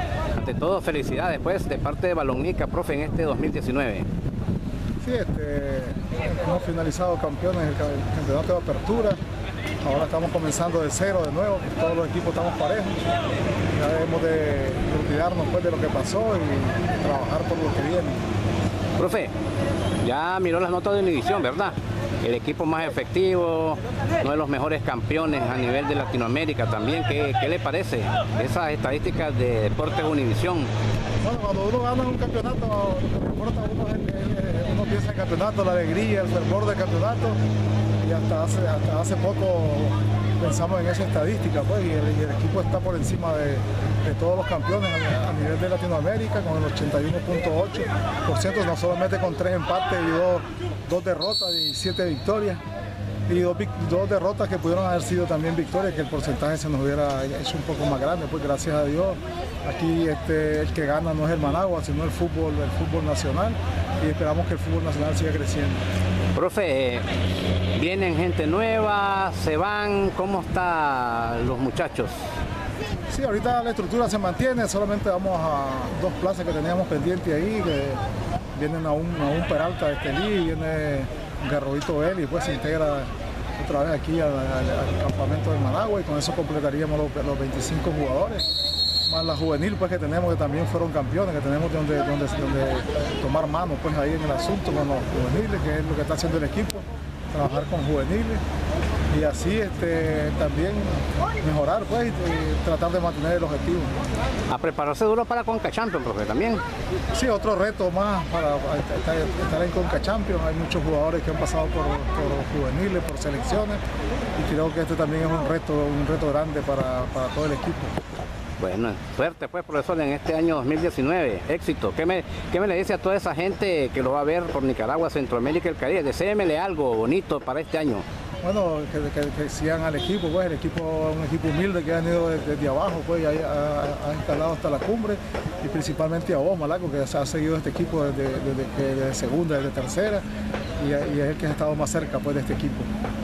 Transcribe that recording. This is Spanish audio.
Ante todo, felicidades pues de parte de Balonnica, profe, en este 2019. Sí, este, hemos finalizado campeones el campeonato de apertura. Ahora estamos comenzando de cero de nuevo, todos los equipos estamos parejos. Ya debemos de olvidarnos pues, de lo que pasó y trabajar por lo que viene. Profe, ya miró las notas de Univisión, ¿verdad? El equipo más efectivo, uno de los mejores campeones a nivel de Latinoamérica también. ¿Qué, le parece esas estadísticas de Deportes Univisión? Bueno, cuando uno gana un campeonato, importa uno es uno piensa en campeonato, la alegría, el fervor del campeonato. Y hasta hace, hasta hace poco pensamos en esa estadística, pues, y el, equipo está por encima de, todos los campeones a, nivel de Latinoamérica, con el 81.8%, no solamente con tres empates y dos, dos derrotas y siete victorias y dos, derrotas que pudieron haber sido también victorias, que el porcentaje se nos hubiera hecho un poco más grande, pues gracias a Dios aquí este, el que gana no es el Managua, sino el fútbol, el fútbol nacional y esperamos que el fútbol nacional siga creciendo. Profe, vienen gente nueva, se van, ¿cómo están los muchachos? Sí, ahorita la estructura se mantiene, solamente vamos a dos plazas que teníamos pendientes ahí, que vienen a un, a un Peralta de Estelí, viene Garroito él y después se integra otra vez aquí al, campamento de Managua y con eso completaríamos los, 25 jugadores más la juvenil pues que tenemos que también fueron campeones, que tenemos donde, donde, donde tomar mano pues ahí en el asunto con los juveniles, que es lo que está haciendo el equipo, trabajar con juveniles y así este, también mejorar pues y, tratar de mantener el objetivo. A prepararse duro para Conca Champions, profe, también. Sí, otro reto más para estar, en Conca Champions. Hay muchos jugadores que han pasado por, juveniles, por selecciones y creo que este también es un reto, un reto grande para, todo el equipo. Bueno, suerte pues profesor en este año 2019, éxito. ¿Qué me, ¿Qué me le dice a toda esa gente que lo va a ver por Nicaragua, Centroamérica y el Caribe? Desémele algo bonito para este año bueno, que, sigan al equipo, pues el equipo es un equipo humilde que ha venido desde, abajo, pues ha, ha, instalado hasta la cumbre y principalmente a vos, Malaco, que ha seguido este equipo desde, segunda, desde tercera y, y, es el que ha estado más cerca pues, de este equipo.